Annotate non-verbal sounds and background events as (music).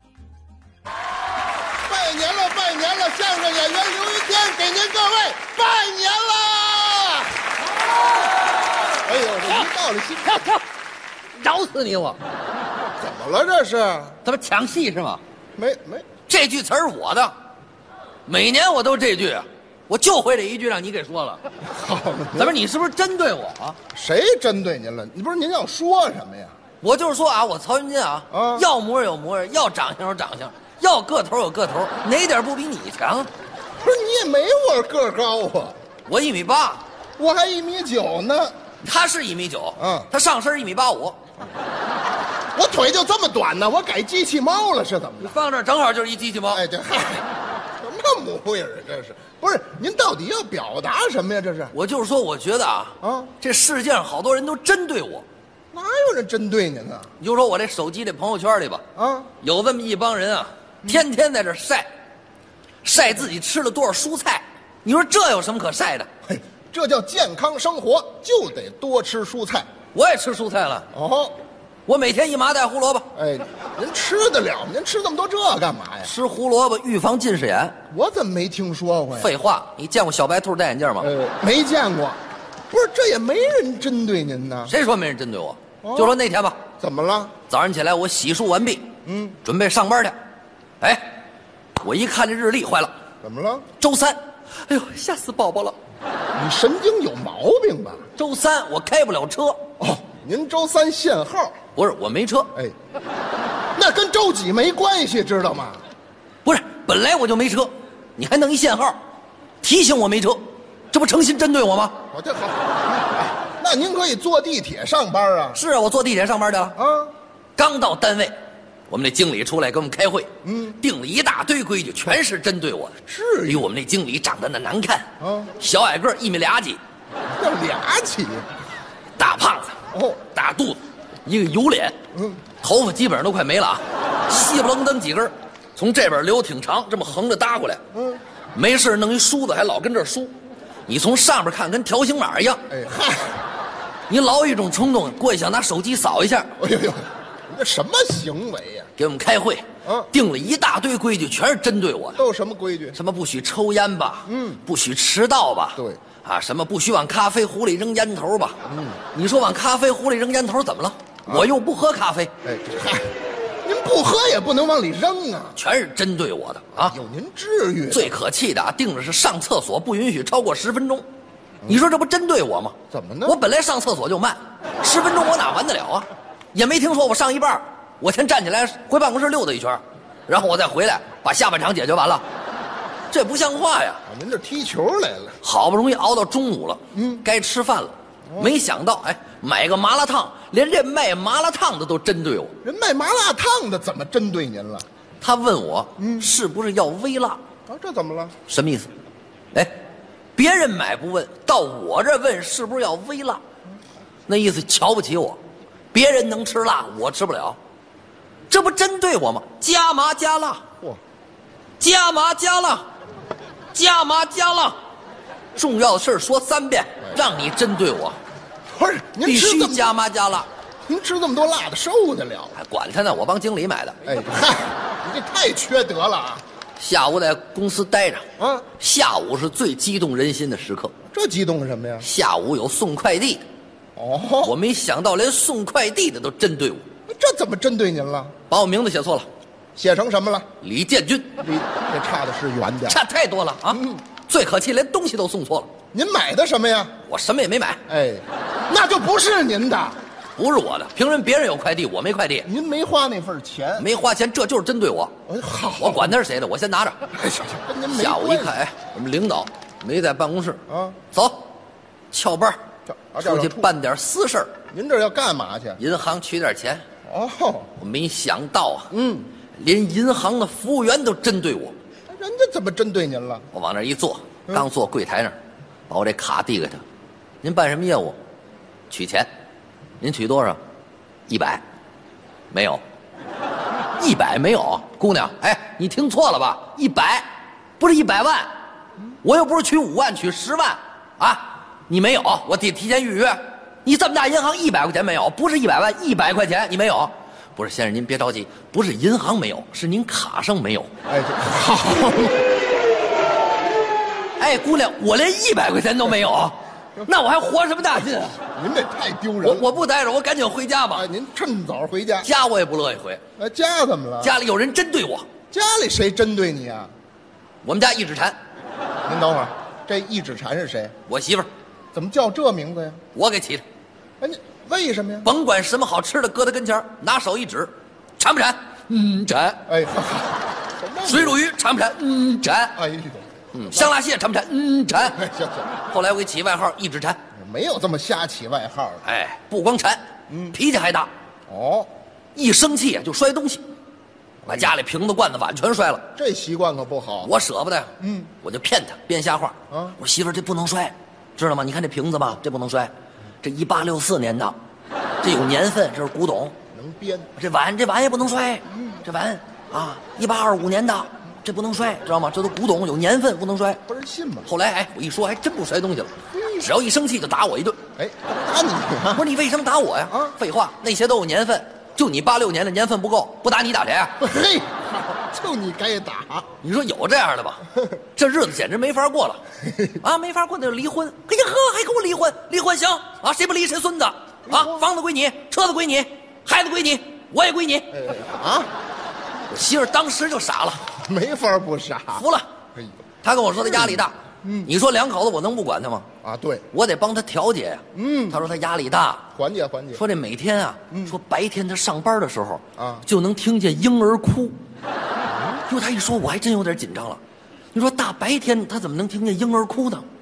拜年了，拜年了！相声演员刘云天给您各位拜年啦！哎呦，这一到了新跳跳，饶死你我！怎么了？这是怎么抢戏是吗？没没这句词儿是我的，每年我都这句，我就会这一句，让你给说了。嗯好嘛？怎么你是不是针对我啊？谁针对您了？你不是您要说什么呀？我就是说啊，我曹云金啊，啊要模样有模样，要长相有长相，要个头有个头，哪点不比你强？不是你也没我个儿高啊，我一米八，我还一米九呢，他是一米九，嗯他上身一米八五，我腿就这么短呢，我改机器猫了是怎么你的？放这儿正好就是一机器猫。 (laughs) 哎，这嗨，什么模样啊？这是不是？您到底要表达什么呀？这是我就是说，我觉得啊，啊这世界上好多人都针对我。哪有人针对您呢？你就说我这手机这朋友圈里吧，啊，有这么一帮人啊，天天在这晒，晒自己吃了多少蔬菜。你说这有什么可晒的？嘿，这叫健康生活，就得多吃蔬菜。我也吃蔬菜了，哦，我每天一麻袋胡萝卜，哎，您吃得了吗？您吃那么多这干嘛呀？吃胡萝卜预防近视眼。我怎么没听说过呀？废话，你见过小白兔戴眼镜吗？呃，没见过。不是，这也没人针对您呢。谁说没人针对我？哦就说那天吧，怎么了？早上起来我洗漱完毕，嗯，准备上班去。哎，我一看这日历，坏了，怎么了？周三，哎呦，吓死宝宝了！你神经有毛病吧？周三我开不了车，哦，您周三限号，不是我没车，哎，那跟周几没关系，知道吗？不是本来我就没车，你还弄一限号，提醒我没车，这不诚心针对我吗？我这好，哎那您可以坐地铁上班啊。是啊，我坐地铁上班去了，啊，刚到单位，我们那经理出来跟我们开会，嗯，定了一大堆规矩，全是哦针对我的。至哎于呦，我们那经理长得那难看，嗯小矮个儿一米俩几，要俩起大胖子，哦。大肚子，一个油脸，嗯，头发基本上都快没了啊，稀不楞登几根儿，从这边留挺长，这么横着搭过来。嗯，没事弄一梳子，还老跟这儿梳。你从上边看跟条形码一样，哎嗨。你老有一种冲动，过去想拿手机扫一下。哎呦呦，你这什么行为呀、给我们开会，嗯定了一大堆规矩，全是针对我的，都有什么规矩？什么不许抽烟吧，嗯，不许迟到吧，对，啊，什么不许往咖啡壶里扔烟头吧，嗯，你说往咖啡壶里扔烟头怎么了？啊我又不喝咖啡，哎，这嗨，您不喝也不能往里扔啊！全是针对我的啊。有您至于？最可气的啊，定的是上厕所不允许超过十分钟。你说这不针对我吗？怎么呢我本来上厕所就慢，十分钟我哪完得了啊？也没听说我上一半儿，我先站起来回办公室溜达一圈儿，然后我再回来把下半场解决完了，这不像话呀！啊您这踢球来了？好不容易熬到中午了，嗯，该吃饭了，没想到哎，买个麻辣烫，连这卖麻辣烫的都针对我。人卖麻辣烫的怎么针对您了？他问我，嗯，是不是要微辣？啊，这怎么了？什么意思？哎，别人买不问，到我这问是不是要微辣？那意思瞧不起我，别人能吃辣，我吃不了，这不针对我吗？加麻加辣，嚯，加麻加辣，加麻加辣，重要的事儿说三遍，让你针对我，不是您必吃须这么加麻加辣。您吃这么多辣的受得了？哎，管他呢，我帮经理买的，哎，嗨，你这太缺德了啊！下午在公司待着。啊，下午是最激动人心的时刻，这激动什么呀？下午有送快递的。哦，我没想到连送快递的都针对我，这怎么针对您了？把我名字写错了，写成什么了？李建军，离这差的是远点儿。差太多了啊！嗯最可气，连东西都送错了，您买的什么呀？我什么也没买，哎，那就不是您的。不是我的，凭什么别人有快递，我没快递，您没花那份 (laughs) 钱，没花钱，这就是针对我。哎，好，我管他是谁的，我先拿着。跟您没下午一关系看，哎，我们领导没在办公室啊，走，翘班儿这啊这出要去出办点私事儿，您这要干嘛去？银行取点钱。哦，我没想到啊，嗯，连银行的服务员都针对我。人家怎么针对您了？我往那儿一坐，刚坐柜台那儿，把我这卡递给他。您办什么业务？取钱。您取多少？一百。没有。一百没有，姑娘，哎，你听错了吧？一百，不是一百万。我又不是取五万，取十万啊！你没有，我得提前预约。你这么大银行一百块钱没有？不是一百万，一百块钱你没有？不是先生，您别着急，不是银行没有，是您卡上没有。(laughs) 哎，这好，哎，姑娘，我连一百块钱都没有，那我还活什么大劲啊？ (laughs) 您这太丢人我了。我不待着，我赶紧回家吧哎，。您趁早回家。家我也不乐意回，哎，家怎么了？家里有人针对我，家里谁针对你啊？我们家一指禅，您等会儿，这一指禅是谁？我媳妇儿，怎么叫这名字呀？我给起的，哎，你为什么呀？甭管什么好吃的，搁他跟前儿拿手一指，馋不馋？嗯，馋。哎， (laughs) 哈哈什么水煮鱼馋不馋？嗯，馋。哎呦，嗯，香辣蟹馋不馋？嗯，馋。哎，行行，后来我给起外号一指馋，没有这么瞎起外号的。哎，嗯不光馋，脾气还大，哦，一生气啊就摔东西，把家里瓶子、罐子、碗全摔了。这习惯可不好。我舍不得呀，嗯，我就骗他，编瞎话。啊我说媳妇儿这不能摔，知道吗？你看这瓶子吧，这不能摔，这一八六四年的，这有年份，这是古董。能编，这碗这碗也不能摔，嗯这碗啊，一八二五年的，这不能摔，知道吗？这都古董，有年份，不能摔。不是信吗？后来哎，我一说还真不摔东西了，嗯只要一生气就打我一顿。哎，打你我啊！说你为什么打我呀？啊废话，那些都有年份，就你八六年的年份不够，不打你打谁啊？ (laughs) 嘿，就你该打。你说有这样的吧？这日子简直没法过 (laughs) 了，啊，没法过那就离婚。哎呀呵，还跟我离婚？离婚行啊，谁不离谁孙子啊？房子归你，车子归你，孩子归你，我也归你。哎啊，我媳妇儿当时就傻了， (laughs) 没法不傻。服了。哎呦，她跟我说她压力大，嗯你说两口子我能不管她吗？啊，对，我得帮她调节呀。嗯她说她压力大，缓解缓解。说这每天啊，说白天他上班的时候啊就能听见婴儿哭。就他一说，我还真有点紧张了。你说大白天他怎么能听见婴儿哭呢？